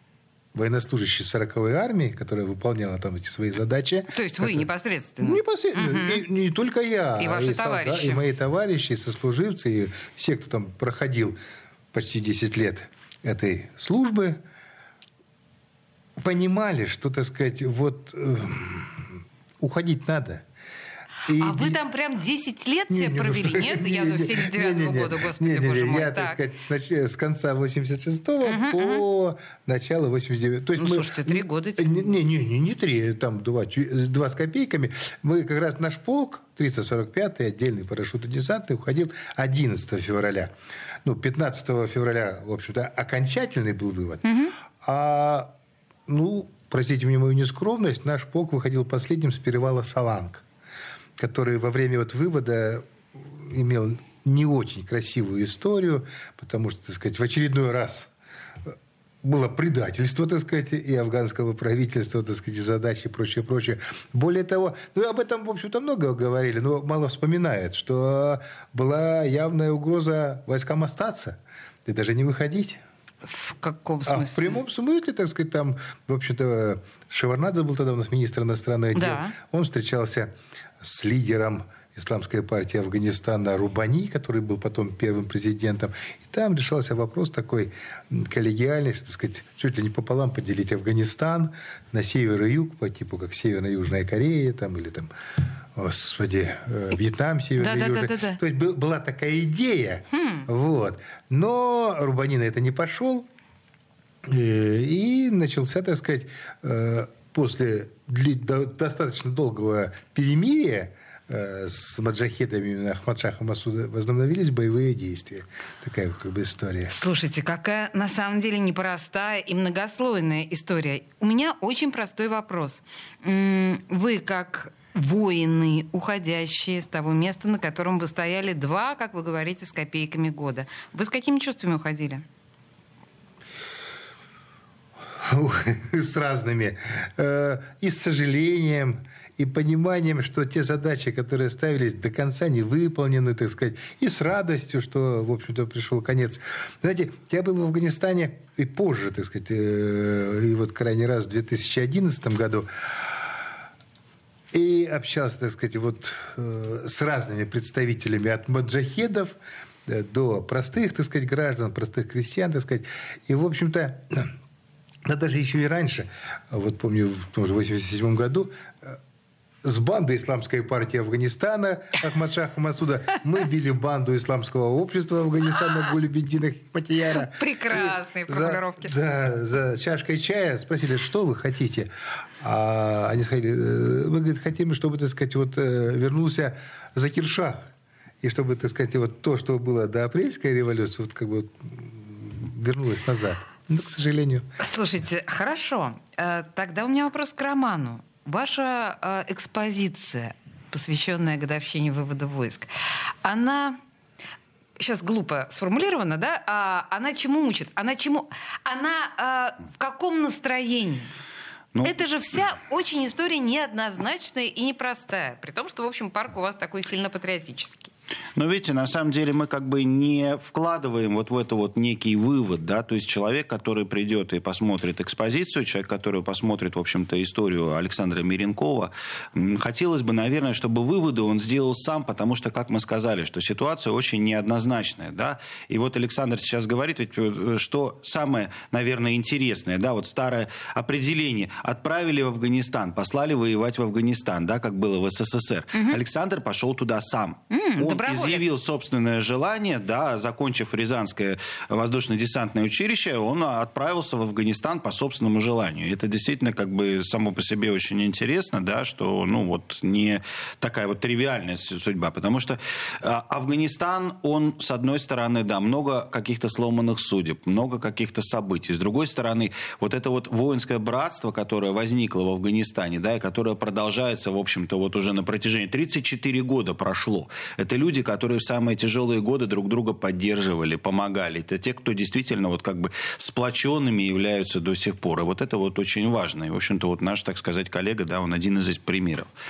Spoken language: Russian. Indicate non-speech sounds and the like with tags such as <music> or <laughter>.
военнослужащие 40-й армии, которая выполняла там эти свои задачи. То есть вы непосредственно? Непосредственно. Угу. И, не только я. И а ваши и товарищи. Солдат, и мои товарищи, и сослуживцы, и все, кто там проходил почти 10 лет этой службы, понимали, что, так сказать, вот э, уходить надо. И, а вы там прям 10 лет все не, провели, не, нет? Не, Я до 79-го года, господи, не, не, боже мой. Я, так, так сказать, с, с конца 86-го угу, по угу. начало 89-го. То есть ну, мы, слушайте, три года. Не, не, не, не, не три, там два, два с копейками. Мы как раз наш полк, 345-й отдельный парашютно-десантный, уходил 11 февраля. Ну, 15 февраля, в общем-то, окончательный был вывод. Угу. А, ну, простите мне мою нескромность, наш полк выходил последним с перевала Саланг, который во время вот вывода имел не очень красивую историю, потому что, так сказать, в очередной раз было предательство, так сказать, и афганского правительства, так сказать, и задачи и прочее, прочее. Более того, ну, об этом, в общем-то, много говорили, но мало вспоминают, что была явная угроза войскам остаться и даже не выходить. В каком смысле? А в прямом смысле, так сказать, там, в общем-то, Шеварнадзе был тогда у нас министр иностранных дел. Да. Он встречался с лидером исламская партия Афганистана Рубани, который был потом первым президентом. И там решался вопрос такой коллегиальный, что, так сказать, чуть ли не пополам поделить Афганистан на север и юг, по типу как Северно-Южная Корея там, или там Господи, э, Вьетнам, Северный, да, Южный. Да, да, да, да. То есть был, была такая идея. Хм. Вот. Но Рубани на это не пошел. Э, и начался, так сказать, э, после достаточно долгого перемирия с маджахедами именно Ахмадшаха Масуда возобновились боевые действия. Такая вот как бы история. Слушайте, какая на самом деле непростая и многослойная история. У меня очень простой вопрос. Вы как воины, уходящие с того места, на котором вы стояли два, как вы говорите, с копейками года. Вы с какими чувствами уходили? <laughs> С разными. Э, и с сожалением, и пониманием, что те задачи, которые ставились, до конца не выполнены, так сказать, и с радостью, что, в общем-то, пришел конец. Знаете, я был в Афганистане и позже, так сказать, э, и вот крайний раз в 2011 году, и общался, так сказать, вот э, с разными представителями от маджахедов э, до простых, так сказать, граждан, простых крестьян, так сказать. И, в общем-то, <clears throat> да даже еще и раньше, вот помню, в том же 87 году с бандой исламской партии Афганистана Ахмад Шаха Масуда. Мы били банду исламского общества Афганистана Гулюбедина Хикматияра. Прекрасные формулировки. За, да, за чашкой чая спросили, что вы хотите? А они сказали, «Э, мы говорит, хотим, чтобы, так сказать, вот э, вернулся Закиршах. И чтобы, так сказать, вот то, что было до апрельской революции, вот как бы вернулось назад. Но, к сожалению. Слушайте, хорошо. Э, тогда у меня вопрос к Роману. Ваша э, экспозиция, посвященная годовщине вывода войск, она сейчас глупо сформулирована, да? А она чему учит? Она чему? Она э, в каком настроении? Ну, это же вся очень история неоднозначная и непростая. При том, что, в общем, парк у вас такой сильно патриотический. Но видите, на самом деле мы как бы не вкладываем вот в это вот некий вывод, да, то есть человек, который придет и посмотрит экспозицию, человек, который посмотрит, в общем-то, историю Александра Миренкова, хотелось бы, наверное, чтобы выводы он сделал сам, потому что, как мы сказали, что ситуация очень неоднозначная, да, и вот Александр сейчас говорит, э, что самое, наверное, интересное, да, вот старое определение, отправили в Афганистан, послали воевать в Афганистан, да, как было в СССР. Угу. Александр пошел туда сам. Mm, он изъявил собственное желание, да, закончив Рязанское воздушно-десантное училище, он отправился в Афганистан по собственному желанию. Это действительно как бы само по себе очень интересно, да, что, ну, вот не такая вот тривиальная судьба, потому что а, Афганистан, он, с одной стороны, да, много каких-то сломанных судеб, много каких-то событий. С другой стороны, вот это вот воинское братство, которое возникло в Афганистане, да, и которое продолжается, в общем-то, вот уже на протяжении 34 года прошло. Это люди, люди, которые в самые тяжелые годы друг друга поддерживали, помогали. Это те, кто действительно вот как бы сплоченными являются до сих пор. И вот это вот очень важно. И, в общем-то, вот наш, так сказать, коллега, да, он один из этих примеров.